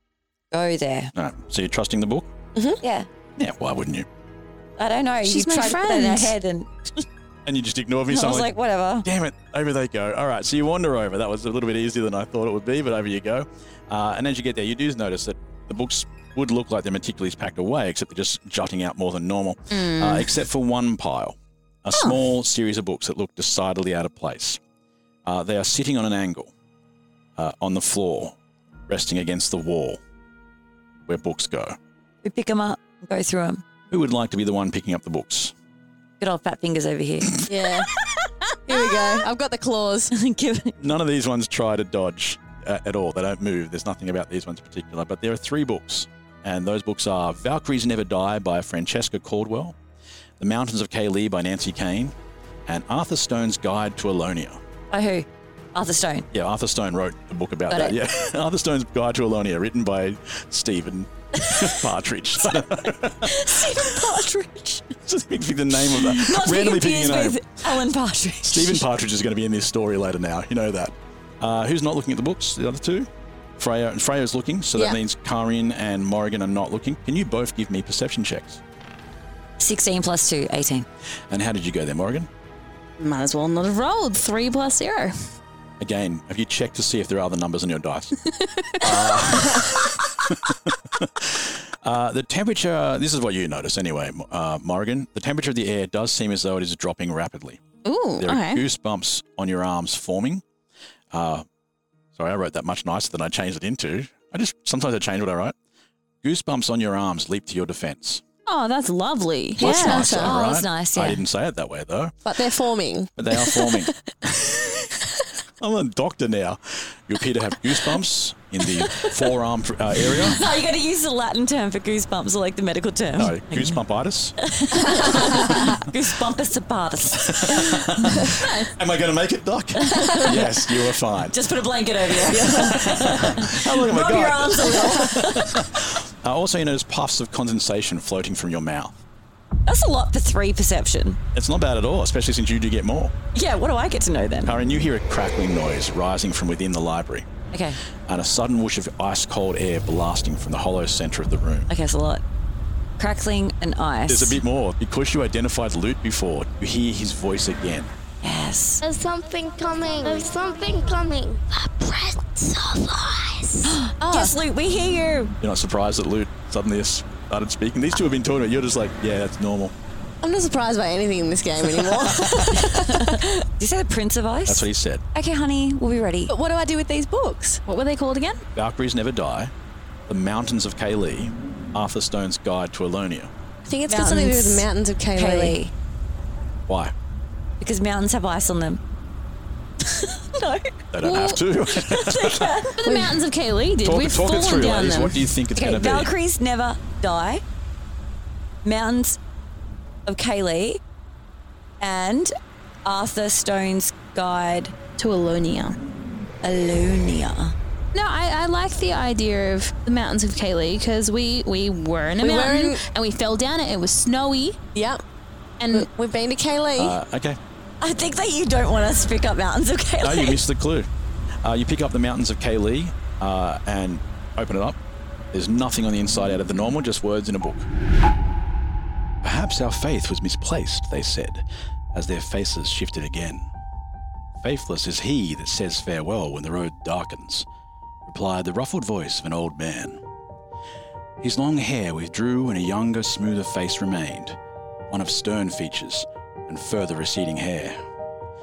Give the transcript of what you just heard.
Go there. No. So you're trusting the book? Yeah. Yeah. Why wouldn't you? I don't know. She's you tried my to put that in her friend. head and and you just ignore me. I so I'm was like, whatever. Damn it, over they go. All right, so you wander over. That was a little bit easier than I thought it would be, but over you go. Uh, and as you get there, you do notice that the books would look like they're meticulously packed away, except they're just jutting out more than normal, Mm. uh, except for one pile, a small series of books that look decidedly out of place. Uh, they are sitting on an angle uh, on the floor, resting against the wall where books go. We pick them up, go through them. Who would like to be the one picking up the books? Good old fat fingers over here. Yeah. Here we go. I've got the claws. Give it. None of these ones try to dodge uh, at all. They don't move. There's nothing about these ones in particular. But there are three books, and those books are Valkyries Never Die by Francesca Caldwell, The Mountains of Kaylee by Nancy Kane, and Arthur Stone's Guide to Alonia. By who? Arthur Stone. Yeah, Arthur Stone wrote a book about Got that. it. Yeah, Arthur Stone's Guide to Alonia, written by Stephen Partridge. I don't know. Stephen Partridge. Just picking the name of that. Not Randomly to be picking a confused name. with Alan Partridge. Stephen Partridge is going to be in this story later now. You know that. Uh, who's not looking at the books? The other two? Freya and Freya's looking, so that Yeah. means Karin and Morrigan are not looking. Can you both give me perception checks? 16 plus 2, 18. And how did you go there, Morrigan? Might as well not have rolled. Three plus zero. Again, have you checked to see if there are other numbers on your dice? uh, uh, the temperature, this is what you notice anyway, uh, Morrigan. The temperature of the air does seem as though it is dropping rapidly. Ooh, There okay. are goosebumps on your arms forming. Uh, sorry, I wrote that much nicer than I changed it into. I just sometimes I change what I write. Goosebumps on your arms leap to your defense. Oh, that's lovely. Much nicer, Oh, right? that's nice. I Yeah. didn't say it that way though, But they're forming. but they are forming. I'm a doctor now. You appear to have goosebumps in the forearm uh, area. Oh, you got to use the Latin term for goosebumps or like the medical term. No, goosebumpitis. Goosebumpus sabatus. Am I going to make it, Doc? yes, you are fine. Just put a blanket over you. How long have I Rub your got? arms a little. Uh, also, you notice puffs of condensation floating from your mouth. That's a lot for three perception. It's not bad at all, especially since you do get more. Yeah, what do I get to know then? Karen, you hear a crackling noise rising from within the library Okay. and a sudden whoosh of ice cold air blasting from the hollow centre of the room. Okay, it's a lot. Crackling and ice. There's a bit more. Because you identified Loot before, you hear his voice again. Yes. There's something coming. There's something coming. Oh. A prince of ice. Yes, Luke, we hear you. You're not surprised that Loot suddenly has started speaking. These two have been talking about it. You're just like, yeah, that's normal. I'm not surprised by anything in this game anymore. Did you say the Prince of Ice? That's what he said. Okay, honey, we'll be ready. But what do I do with these books? What were they called again? Valkyries Never Die, The Mountains of Kaylee, Arthur Stone's Guide to Alonia. I think it's got something to do with the mountains of Kaylee. Kaylee. Why? Because mountains have ice on them. no. They don't have to. But the mountains of Kaylee did. talk We've talk fallen it through, down ladies. them. What do you think it's okay, going to be? Valkyries never die. Mountains of Kaylee and Arthur Stone's guide to Alonia. Alonia. No, I, I like the idea of the mountains of Kaylee because we, we were in a We were mountain in- and we fell down it. It was snowy. Yep. And we've been to Kaylee. Uh, okay. I think that you don't want us to pick up mountains of Kaylee. No, you missed the clue. Uh, you pick up the mountains of Kaylee uh, and open it up. There's nothing on the inside out of the normal, just words in a book. Perhaps our faith was misplaced, they said, as their faces shifted again. Faithless is he that says farewell when the road darkens, replied the ruffled voice of an old man. His long hair withdrew and a younger, smoother face remained, one of stern features and further receding hair.